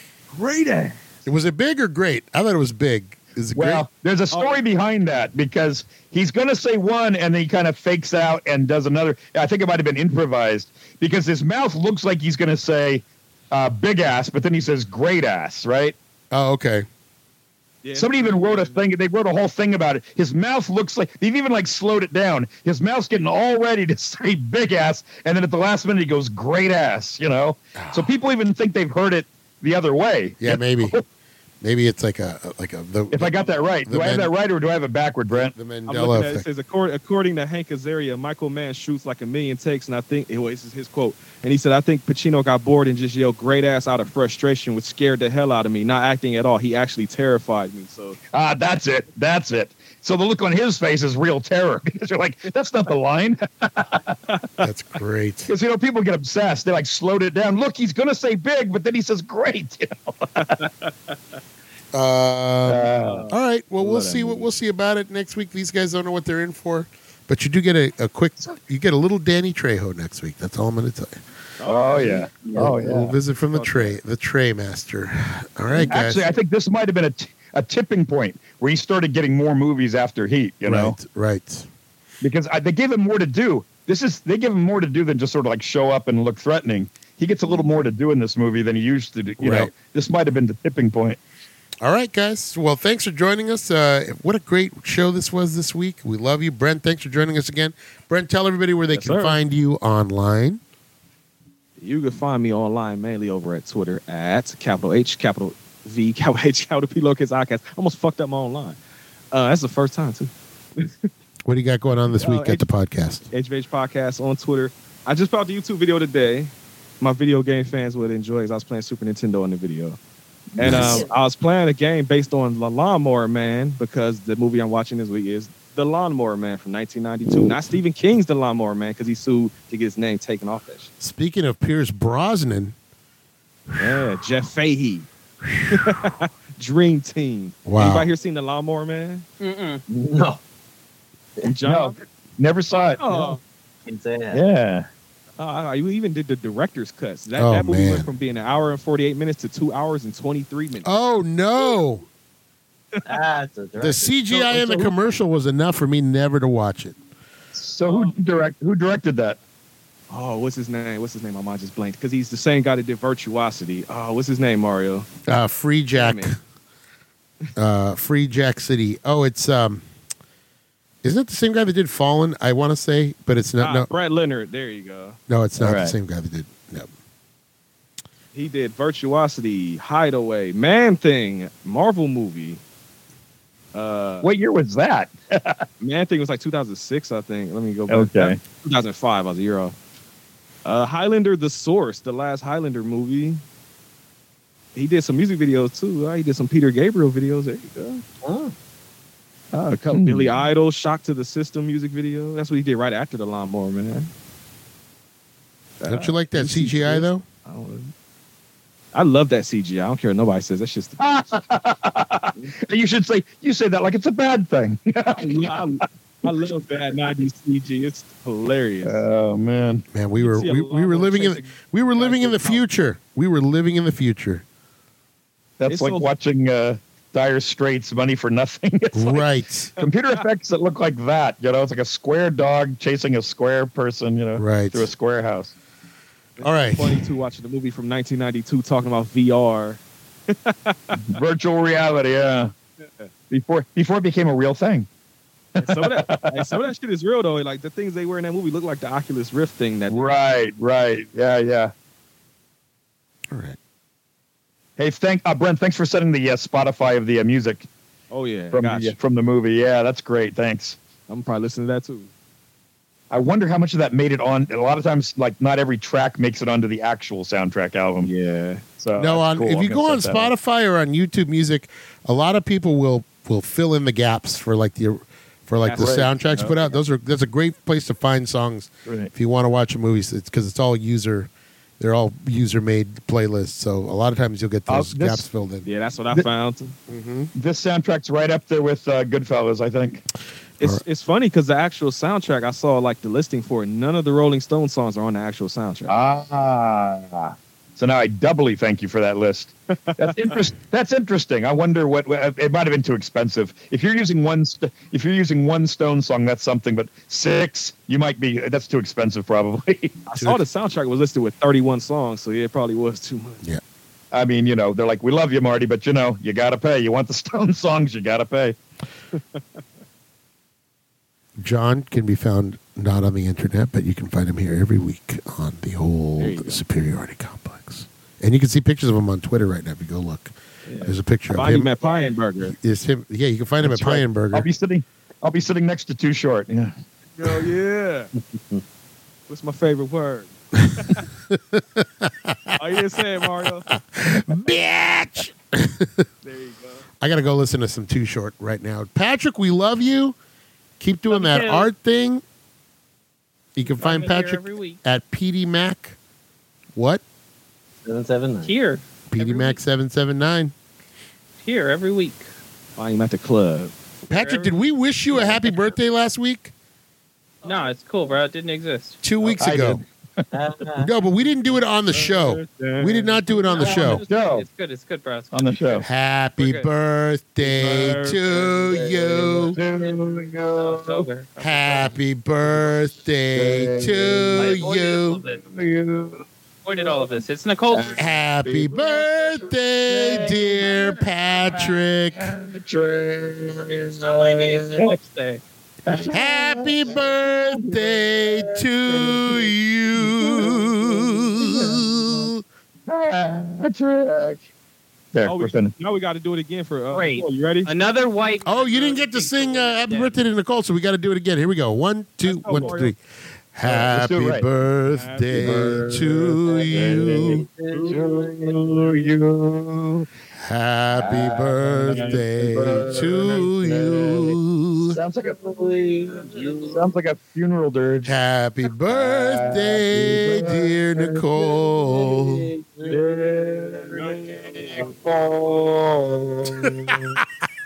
Great ass. Was it big or great? I thought it was big. Is it Well, there's a story behind that because he's going to say one and then he kind of fakes out and does another. I think it might have been improvised because his mouth looks like he's going to say uh, big ass, but then he says great ass, right? great? Oh, okay. Yeah. Somebody even wrote a thing. They wrote a whole thing about it. His mouth looks like they've even like slowed it down. His mouth's getting all ready to say big ass, and then at the last minute he goes great ass. You know, so people even think they've heard it the other way. Ah. Yeah, maybe. Maybe it's like a like a the, If I got that right, The do I have men- that right or do I have it backward, Brent? the I'm Mandela looking at it, it effect. says according, according to Hank Azaria, Michael Mann shoots like a million takes, and I think well, this is his quote. And he said, "I think Pacino got bored and just yelled great ass out of frustration, which scared the hell out of me. Not acting at all, he actually terrified me." So Ah, that's it. That's it. So the look on his face is real terror because you're like, that's not the line. That's great. Because, you know, people get obsessed. They like slowed it down. Look, he's going to say big, but then he says great. You Uh, know? Um, all right. Well, we'll love that see what movie. we'll see about it next week. These guys don't know what they're in for, but you do get a, a quick. You get a little Danny Trejo next week. That's all I'm going to tell you. oh, yeah. Oh, We'll- We'll yeah. visit from the tray, the tray master. All right, guys. Actually, I think this might have been a, t- a tipping point where he started getting more movies after Heat, you know, right, right. because I, they gave him more to do. This is, they give him more to do than just sort of like show up and look threatening. He gets a little more to do in this movie than he used to do. You know, Right. this might have been the tipping point. All right, guys. Well, thanks for joining us. Uh, what a great show this was this week. We love you, Brent. Thanks for joining us again. Brent, tell everybody where they Yes, can sir. find you online. you can find me online mainly over at Twitter at capital H capital V capital H capital P lowercase i cast. Almost fucked up my own line. Uh, that's the first time too. What do you got going on this Uh, week at it- the podcast? Edge of Age Podcast on Twitter. I just put out the YouTube video today. My video game fans would enjoy as I was playing Super Nintendo in the video. And um, I was playing a game based on The Lawnmower Man because the movie I'm watching this week is The Lawnmower Man from 1992. Not Stephen King's The Lawnmower Man because he sued to get his name taken off that shit. Speaking of Pierce Brosnan, Yeah, Jeff Fahey. Dream Team. Wow. Anybody here seen The Lawnmower Man? Mm-mm. no, John? Never saw it. Oh. it's a- Yeah. Uh, you even did the director's cuts. That, Oh, that movie man. Uh, went from being an hour and 48 minutes to two hours and 23 minutes. Oh no! That's a The CGI in the commercial was enough for me never to watch it. So who direct who directed that? Oh, what's his name? What's his name? My mind just blanked because he's the same guy that did Virtuosity. Oh, what's his name, Mario? Uh, Free Jack, Damn it. uh, Free Jack City. Oh, it's um, isn't it the same guy that did Fallen? I want to say, but it's ah, not. No, Brad Leonard. There you go. no, it's not the Alright. same guy that did. No, He did Virtuosity, Hideaway, Man Thing, Marvel movie. Uh, What year was that? Man Thing was like 2006, I think. Let me go back. Okay. 2005. I was a year off. Uh, Highlander, The Source, the last Highlander movie. He did some music videos too. Uh, he did some Peter Gabriel videos. There you go. Oh, Oh, a Hmm. couple Billy Idol, Shock to the System music video. That's what he did right after the Lawnmower Man. Uh, don't you like that you see CGI this? though? I don't know. I love that CG. I don't care what nobody says. That's just. I, You should say you say that like it's a bad thing. I- I love bad '90s CG. It's hilarious. oh man. Man, we were see a we, lot we were more living in chasing we were guys living in the with problems. future. We were living in the future, That's It's like so- watching uh, Dire Straits Money for Nothing. It's like right? computer effects that look like that. You know, it's like a square dog chasing a square person, you know, Right. through a square house. All right, Funny too, watching the movie from 1992 talking about VR. Virtual reality, yeah. Before before it became a real thing. And some of that, and some of that shit is real though. Like the things they were in that movie look like the Oculus Rift thing. That Right, right. Yeah, yeah. all right. Hey, thank uh, Brent. Thanks for sending the uh, Spotify of the uh, music oh yeah, from gosh, the, uh, from the movie. Yeah, that's great. Thanks. I'm probably listening to that too. I wonder how much of that made it on. A lot of times, like not every track makes it onto the actual soundtrack album. Yeah, So no, on uh, that's cool. if I'm you gonna go on set that up. Spotify or on YouTube Music, a lot of people will will fill in the gaps for like the for like the That's right. soundtracks Yeah. put out. Those are that's a great place to find songs Right. if you want to watch a movie. It's because it's all user, they're all user made playlists. So a lot of times you'll get Uh, those this- gaps filled in. yeah, that's what I The- found. This soundtrack's right up there with uh, Goodfellas, I think. It's Alright. it's funny because the actual soundtrack I saw like the listing for it, none of the Rolling Stone songs are on the actual soundtrack. Ah. So now I doubly thank you for that list. That's interest, That's interesting. I wonder what uh, it might have been too expensive. If you're using one, st- if you're using one Stone song, that's something. But six, you might be. That's too expensive, probably. I saw the soundtrack was listed with 31 songs, so yeah, it probably was too much. I mean, you know, they're like, we love you, Marty, but you know, you gotta pay. You want the Stone songs, you gotta pay. John can be found not on the internet, but you can find him here every week on the There you go. old superiority complex. And you can see pictures of him on Twitter right now if you go look. There's a picture of Find him him. at Pineburger. It's him. Yeah, you can find him That's at right. Pionberger. I'll be sitting. I'll be sitting next to Too Short. Yeah. Oh yeah. What's my favorite word? oh, you didn't say it, Mario. Bitch! There you go. I got to go listen to some Too Short right now. Patrick, we love you. Keep doing Love that you too. art thing. You can I'm find here Patrick every week. at PD Mac. What? seven seven nine. Here, Every PD Mac week. 779. here every week. Find him at the club. Patrick, did we wish you a happy birthday last week? No, it's cool, bro. It didn't exist. Two weeks I ago. Ah, No, but we didn't do it on the show. We did not do it on the No, show. It's Joe. good. It's good. It's good, bro. Oh, It's good. On the show. Happy We're good. birthday to Birthday. you. No, it's over. Happy birthday to I oh, you. avoided all this. Avoided all of this. It's Nicole. Happy birthday, dear Patrick. Birthday. Happy birthday to you. Ah, Patrick. There, Oh, we're we, finished. now we got to do it again for. Uh, Great. Nicole, you ready? Another white. Oh, you didn't get to sing uh, Happy Birthday to Nicole, so we got to do it again. Here we go. One, two, Oh, one, two, Mario. three. let's do Happy it right. birthday Happy to you. To you. Happy birthday to you. Sounds like a sounds like a funeral dirge. Happy birthday, dear Nicole.